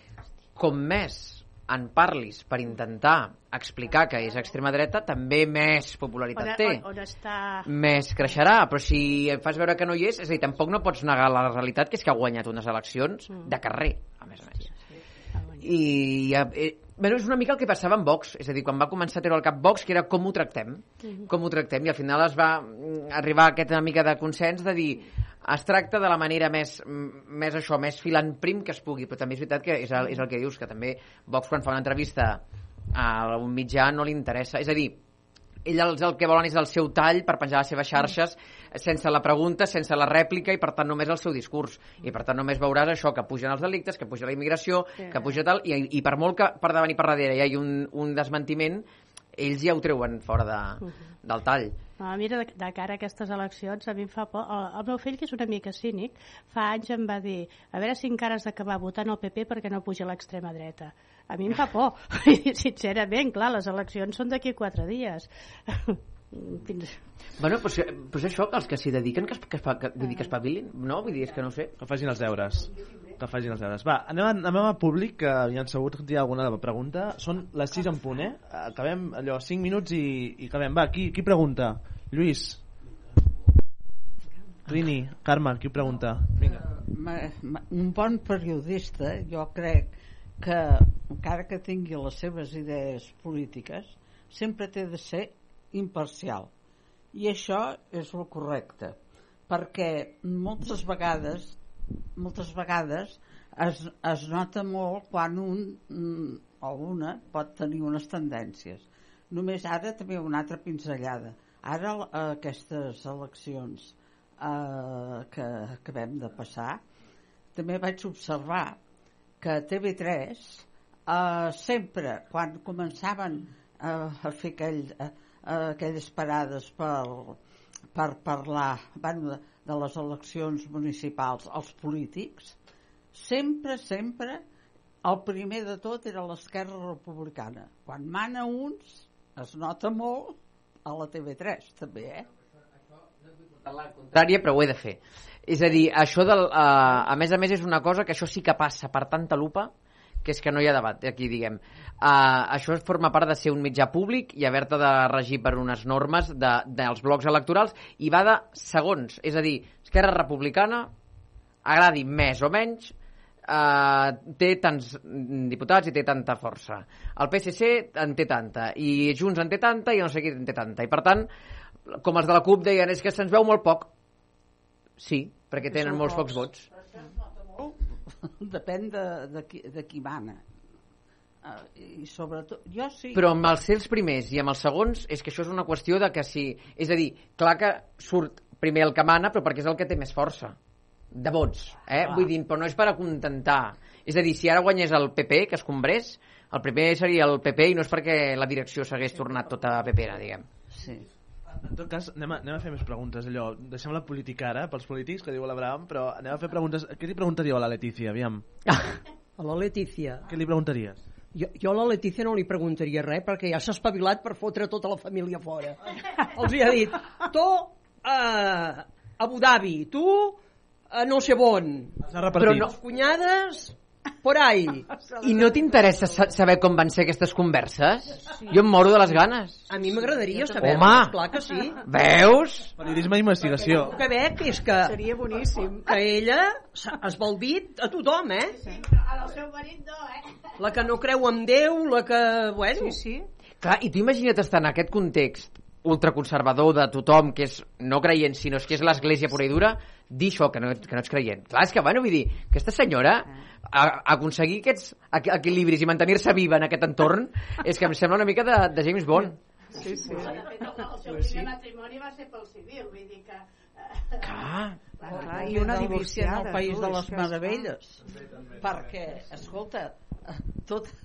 com més en parlis per intentar explicar que és extrema dreta, també més popularitat On, té. on, on està... Més creixerà, però si em fas veure que no hi és, és a dir, tampoc no pots negar la realitat, que és que ha guanyat unes eleccions Mm. de carrer, a més a més. Ah, bueno. I eh, bueno, és una mica el que passava amb Vox, és a dir, quan va començar a treure el cap Vox, que era com ho tractem, com ho tractem, i al final es va mm, arribar a aquesta mica de consens de dir es tracta de la manera més, mm, més això, més filant prim que es pugui, però també és veritat que és el, és el que dius, que també Vox quan fa una entrevista a un mitjà no li interessa, és a dir, ells el que volen és el seu tall per penjar les seves xarxes sense la pregunta, sense la rèplica i per tant només el seu discurs i per tant només veuràs això, que pugen els delictes que puja la immigració, Sí. que puja tal i, i per molt que per davant i per darrere hi hagi un, un desmentiment ells ja ho treuen fora de, del tall Ah, mira, de, de cara a aquestes eleccions, a mi em fa por. El, el meu fill, que és una mica cínic, fa anys em va dir a veure si encara has d'acabar votant el PP perquè no puja l'extrema dreta. A mi em fa por. Sincerament, clar, les eleccions són d'aquí quatre dies. Fins... bueno, doncs, doncs això, que els que s'hi dediquen que, es, que, es, que, vull dir que espavilin no? vull dir, és que no ho sé Que facin els deures. Que facin els deures. Va, anem a, anem a públic, que ja han sabut que hi ha alguna pregunta. Són les 6 en punt, eh? Acabem allò, 5 minuts i, i acabem. Va, qui, qui pregunta? Lluís. Rini, Carme, qui pregunta? Vinga. Ma, ma, un bon periodista, jo crec que, encara que tingui les seves idees polítiques, sempre té de ser imparcial. I això és el correcte, perquè moltes vegades moltes vegades es, es nota molt quan un mm, o una pot tenir unes tendències. Només ara també una altra pinzellada. Ara eh, aquestes eleccions eh, que acabem de passar, també vaig observar que TV3 eh, sempre, quan començaven eh, a fer aquell, eh, aquelles parades per, per parlar bueno, de, de les eleccions municipals als polítics, sempre, sempre, el primer de tot era l'esquerra republicana. Quan mana uns, es nota molt a la TV3, també, eh? la contrària, però ho he de fer. És a dir, això del, uh, a més a més és una cosa que això sí que passa per tanta lupa que és que no hi ha debat aquí, diguem. Uh, això forma part de ser un mitjà públic i haver-te de regir per unes normes de, dels blocs electorals i va de segons. És a dir, Esquerra Republicana, agradi més o menys, uh, té tants diputats i té tanta força. El PSC en té tanta, i Junts en té tanta, i no sé qui en té tanta. I per tant, com els de la CUP deien, és que se'ns veu molt poc. Sí, perquè tenen molts pocs vots. Depèn de, de, qui, de qui mana. Uh, I sobretot, jo sí... Però amb els seus primers i amb els segons és que això és una qüestió de que si... És a dir, clar que surt primer el que mana, però perquè és el que té més força de vots, eh? Clar. Vull dir, però no és per acontentar. És a dir, si ara guanyés el PP, que es combrés, el primer seria el PP i no és perquè la direcció s'hagués tornat tota pepera, diguem. Sí. En tot cas, anem a, anem a fer més preguntes. Allò, deixem la política ara, pels polítics, que diu l'Abraham, però anem a fer preguntes. Què li preguntaríeu a la Letícia, aviam? A la Letícia. Què li preguntaries? Jo, jo a la Letícia no li preguntaria res perquè ja s'ha espavilat per fotre tota la família fora. Els hi ha dit, tu a Abu Dhabi, tu a no sé on. Però no- cunyades, por ahí. I no t'interessa sa- saber com van ser aquestes converses? Jo em moro de les ganes. A mi m'agradaria saber Home! clar que sí. Veus? Periodisme d'investigació. El que veig és que, Seria boníssim. que ella s'ha esbaldit a tothom, eh? Al seu marit no, eh? La que no creu en Déu, la que... Bueno, Sí, sí. Clar, i tu imagina't estar en aquest context ultraconservador de tothom que és no creient, sinó que és l'església pura i dura, dir això, que no, que no ets creient. Clar, és que, bueno, vull dir, aquesta senyora a, a aconseguir aquests equi- equilibris i mantenir-se viva en aquest entorn és que em sembla una mica de, de James Bond. Sí, sí. De fet, el, el seu primer matrimoni va ser pel civil, vull dir que... eh, Clar. Clar, I una divorciada al País tu, de les. Meravelles. Perquè, escolta, tot,